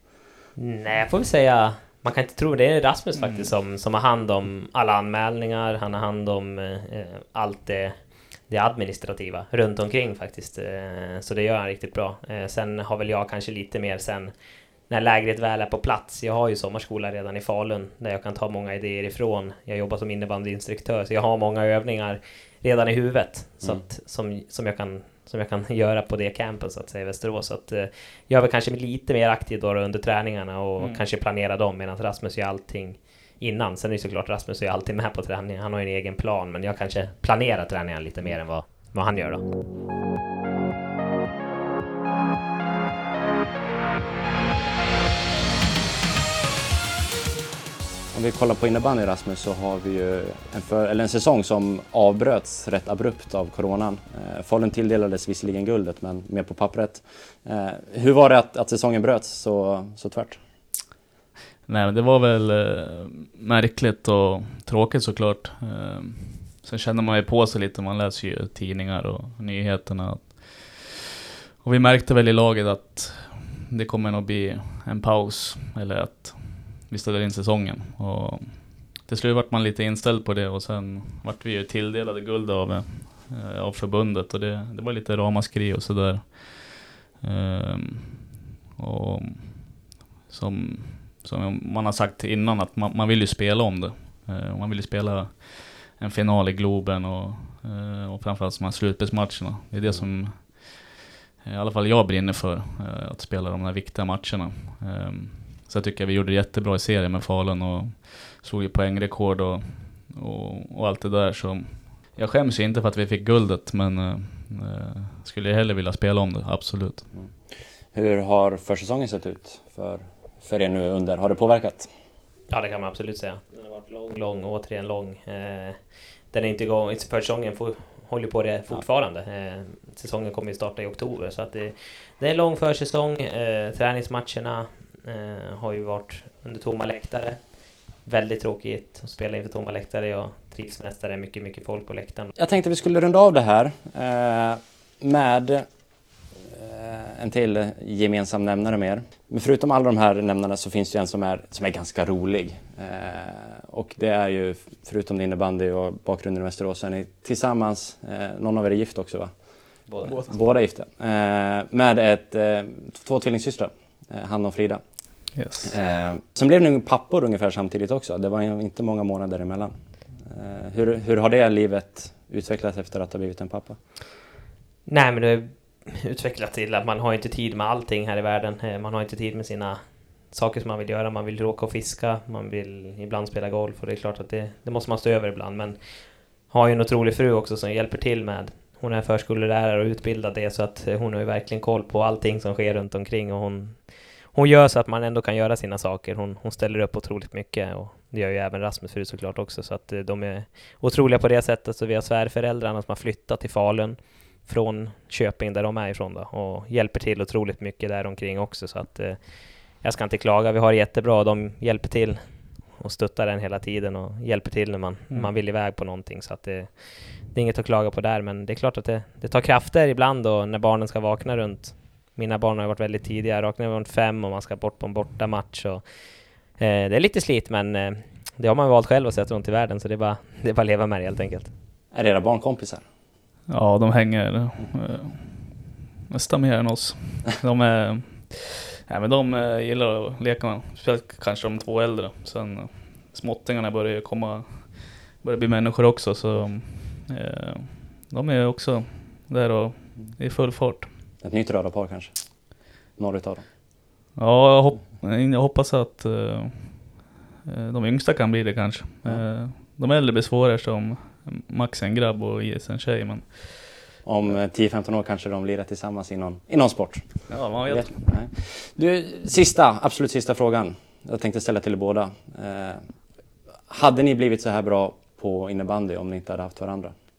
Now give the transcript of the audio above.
Nej, jag får väl säga man kan inte tro det. är Rasmus mm. faktiskt som, som har hand om alla anmälningar. Han har hand om eh, allt det, det administrativa runt omkring faktiskt. Eh, så det gör han riktigt bra. Eh, sen har väl jag kanske lite mer sen när lägret väl är på plats. Jag har ju sommarskola redan i Falun där jag kan ta många idéer ifrån. Jag jobbar som innebandyinstruktör så jag har många övningar redan i huvudet så mm. att, som, som jag kan som jag kan göra på det campen så att säga i Västerås. Så att, eh, jag är väl kanske lite mer aktiv då under träningarna och mm. kanske planera dem medan Rasmus gör allting innan. Sen är det såklart Rasmus är alltid med på träningen. Han har ju en egen plan men jag kanske planerar träningen lite mer än vad, vad han gör då. Om vi kollar på innebandy Rasmus så har vi ju en, för, eller en säsong som avbröts rätt abrupt av coronan. Eh, Falun tilldelades visserligen guldet men mer på pappret. Eh, hur var det att, att säsongen bröts så, så tvärt? Nej men det var väl eh, märkligt och tråkigt såklart. Eh, sen känner man ju på sig lite, man läser ju tidningar och nyheterna. Och vi märkte väl i laget att det kommer nog bli en paus eller att vi ställde in säsongen. Och till slut vart man lite inställd på det och sen vart vi ju tilldelade guld av, eh, av förbundet och det, det var lite ramaskri och sådär. Um, och som, som man har sagt innan att man, man vill ju spela om det. Uh, man vill ju spela en final i Globen och, uh, och framförallt de här slutspelsmatcherna. Det är det som i alla fall jag brinner för, uh, att spela de här viktiga matcherna. Um, så jag tycker vi gjorde det jättebra i serien med Falun och slog ju poängrekord och, och, och, allt det där. Så jag skäms ju inte för att vi fick guldet men äh, skulle jag hellre vilja spela om det, absolut. Mm. Hur har försäsongen sett ut för, för er nu under? Har det påverkat? Ja det kan man absolut säga. Den har varit lång, lång, återigen lång. Eh, den är inte igång, försäsongen får, håller på det fortfarande. Eh, säsongen kommer ju starta i oktober så att det, det är en lång försäsong. Eh, träningsmatcherna Eh, har ju varit under tomma läktare. Väldigt tråkigt att spela inför tomma läktare. Jag trivs mest där det är mycket, mycket folk på läktaren. Jag tänkte vi skulle runda av det här eh, med eh, en till gemensam nämnare mer. Men förutom alla de här nämnarna så finns det en som är, som är ganska rolig. Eh, och det är ju, förutom din innebandy och bakgrunden i Västerås, så är ni tillsammans, eh, någon av er är gift också va? Båda. Båda gifta. Eh, med ett, eh, två tvillingsystrar, Hanna och Frida. Yes. Eh, sen blev ni pappor ungefär samtidigt också. Det var inte många månader emellan. Eh, hur, hur har det livet utvecklats efter att ha blivit en pappa? Nej, men det har utvecklat till att man har inte tid med allting här i världen. Eh, man har inte tid med sina saker som man vill göra. Man vill åka och fiska, man vill ibland spela golf och det är klart att det, det måste man stå över ibland. Men har ju en otrolig fru också som hjälper till med. Hon är förskollärare och utbildad det så att hon har ju verkligen koll på allting som sker runt omkring och hon hon gör så att man ändå kan göra sina saker. Hon, hon ställer upp otroligt mycket och det gör ju även Rasmus fru såklart också. Så att eh, de är otroliga på det sättet. Så vi har svärföräldrarna som har flyttat till Falun från Köping där de är ifrån då och hjälper till otroligt mycket där omkring också. Så att eh, jag ska inte klaga. Vi har det jättebra. De hjälper till och stöttar en hela tiden och hjälper till när man, mm. man vill iväg på någonting. Så att det, det är inget att klaga på där, men det är klart att det, det tar krafter ibland då när barnen ska vakna runt mina barn har varit väldigt tidiga. Raknar runt fem och man ska bort på en bortamatch. Och, eh, det är lite slit men eh, det har man valt själv att sätta runt i världen så det är bara, det är bara att leva med det helt enkelt. Är era barn kompisar? Ja, de hänger eh, nästan mer än oss. De är... Ja, men de eh, gillar att leka, speciellt kanske de två äldre. Sen eh, småttingarna börjar komma, börjar bli människor också så eh, de är också där och i full fart. Ett nytt radarpar kanske? Några utav dem? Ja, jag, hopp jag hoppas att uh, de yngsta kan bli det kanske. Ja. Uh, de äldre blir svårare som Max en grabb och IS en tjej. Men... Om 10-15 år kanske de lirar tillsammans i någon, i någon sport? Ja, man vet. Du, sista, absolut sista frågan. Jag tänkte ställa till er båda. Uh, hade ni blivit så här bra på innebandy om ni inte hade haft varandra?